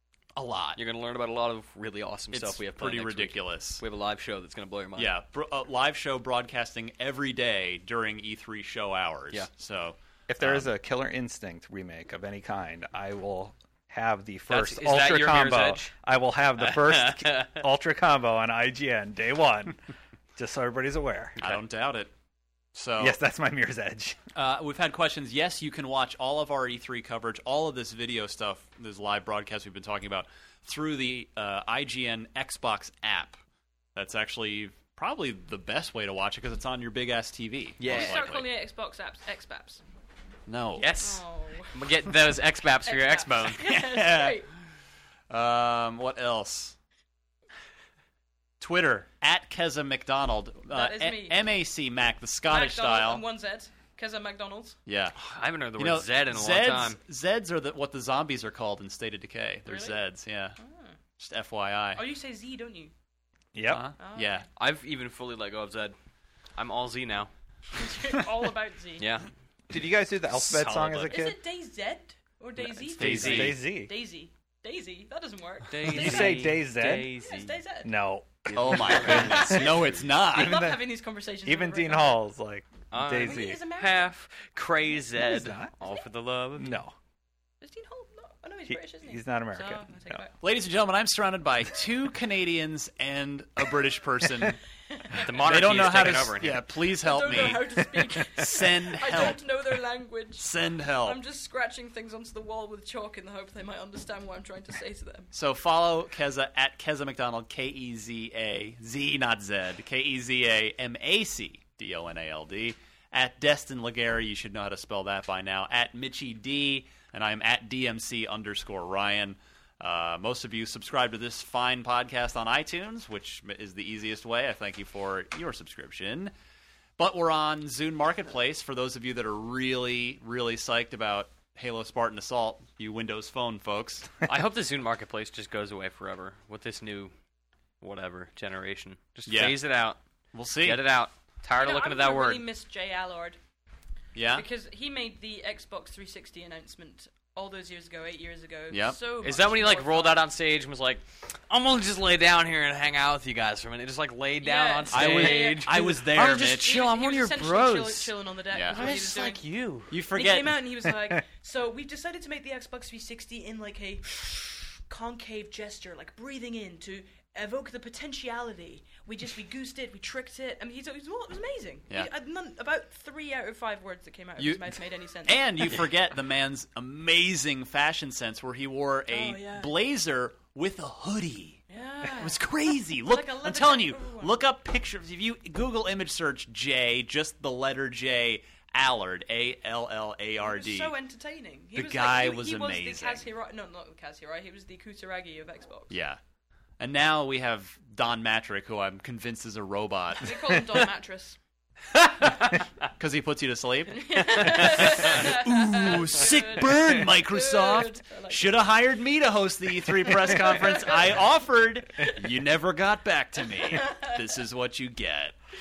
A lot. You're going to learn about a lot of really awesome it's stuff we have planned pretty next week. ridiculous. We have a live show that's going to blow your mind. Yeah, bro- uh, live show broadcasting every day during E3 show hours. Yeah. So If there Um, is a Killer Instinct remake of any kind, I will have the That's- first is that Ultra your Mirror's combo. Edge? I will have the first ki- Ultra combo on IGN day one, just so everybody's aware. I don't doubt it. Oh. So Yes, that's my Mirror's Edge. uh, we've had questions. Yes, you can watch all of our E3 coverage, all of this video stuff, this live broadcast we've been talking about, through the uh, IGN Xbox app. That's actually probably the best way to watch it because it's on your big ass TV. Yeah. most Please start likely. calling it Xbox apps, XBAPs. No. Yes. Oh. We'll Get those X-Baps for your X-Bone. Yes, great. Um, what else? Twitter at Keza McDonald. That is uh, me. MAC Mac, the Scottish style. McDonald's and one Z. Because of McDonald's. Yeah. I haven't heard the You word know, Zed in a Zeds, long time. Zeds are the, what the zombies are called in State of Decay. They're Really? Zeds, yeah. Just FYI. Oh, you say Z, don't you? Yep. Huh? Oh, Yeah. I've even fully let go of Zed. I'm all Z now. Ah, You're all about Z. Yeah. Did you guys do the Solid alphabet song as a button. Is kid? it DayZ or DayZ? it's for you? DayZ. Daisy. Daisy. Daisy. That doesn't work. Did you say DayZ? Yes, DayZ. No. Oh my goodness. No, it's I not. love the- having these conversations. Even over Dean and over. Hall's like I'm- Well, he Daisy. is American. Half crazy. No, he's not. All for the love of No. Is Dean Hall? No, oh, no, he's He- British, isn't he? he's not So, American. I take it No. back. Ladies and gentlemen, I'm surrounded by two Canadians and a British person. the monarchy. they don't know is how to. taking over in yeah, here. please I help don't me. know how to speak. Send I help. don't know their language. Send help. I'm just scratching things onto the wall with chalk in the hope they might understand what I'm trying to say to them. So follow Keza at Keza McDonald, K E Z A Z, not Z, K E Z A M A C D O N A L D. At Destin Legary, you should know how to spell that by now. At Mitchie D, and I'm at DMC underscore Ryan. Uh, most of you subscribe to this fine podcast on iTunes, which is the easiest way. I thank you for your subscription. But we're on Zune Marketplace for those of you that are really, really psyched about Halo Spartan Assault, you Windows phone folks. I hope the Zune marketplace just goes away forever with this new, whatever generation. Just Yeah. phase it out. We'll see. Get it out. Tired You of know, looking I at that really word. miss Jay Allard Yeah. because he made the Xbox 360 announcement all those years ago, eight years ago. Yep. So Is much that when he like more rolled fun. out on stage and was like, "I'm gonna just lay down here and hang out with you guys for a minute"? Just like laid down Yeah. on I was- stage. I was there, I'm just Mitch. He chill. was- I'm he one of your was essentially chill- bros. chilling on the deck. Yeah. was I'm what he was just doing. like you. You And forget. He came out and he was like, "So we've decided to make the Xbox 360 in like a concave gesture, like breathing in to evoke the potentiality. We just we goosed it, we tricked it. I mean, he thought it was, well, it was amazing. Yeah. He- uh, none- about three out of five words that came out of You- his mouth made any sense. And you forget the man's amazing fashion sense where he wore a Oh, yeah. blazer with a hoodie. yeah. It was crazy. Look, like a I'm leather telling you, jacket. look up pictures. If you Google image search J, just the letter J, Allard, A L L A R It was D. so entertaining. He The was guy like, he, was he amazing. Was the Kaz Hirai, no, not Kaz Hirai. He was the Kutaragi of Xbox. Yeah. And now we have Don Matrick, who I'm convinced is a robot They call him Don Mattress. because he puts you to sleep. Ooh, sick burn, Microsoft. Good. I like Should have hired me to host the E3 press conference. I offered. You never got back to me. This is what you get.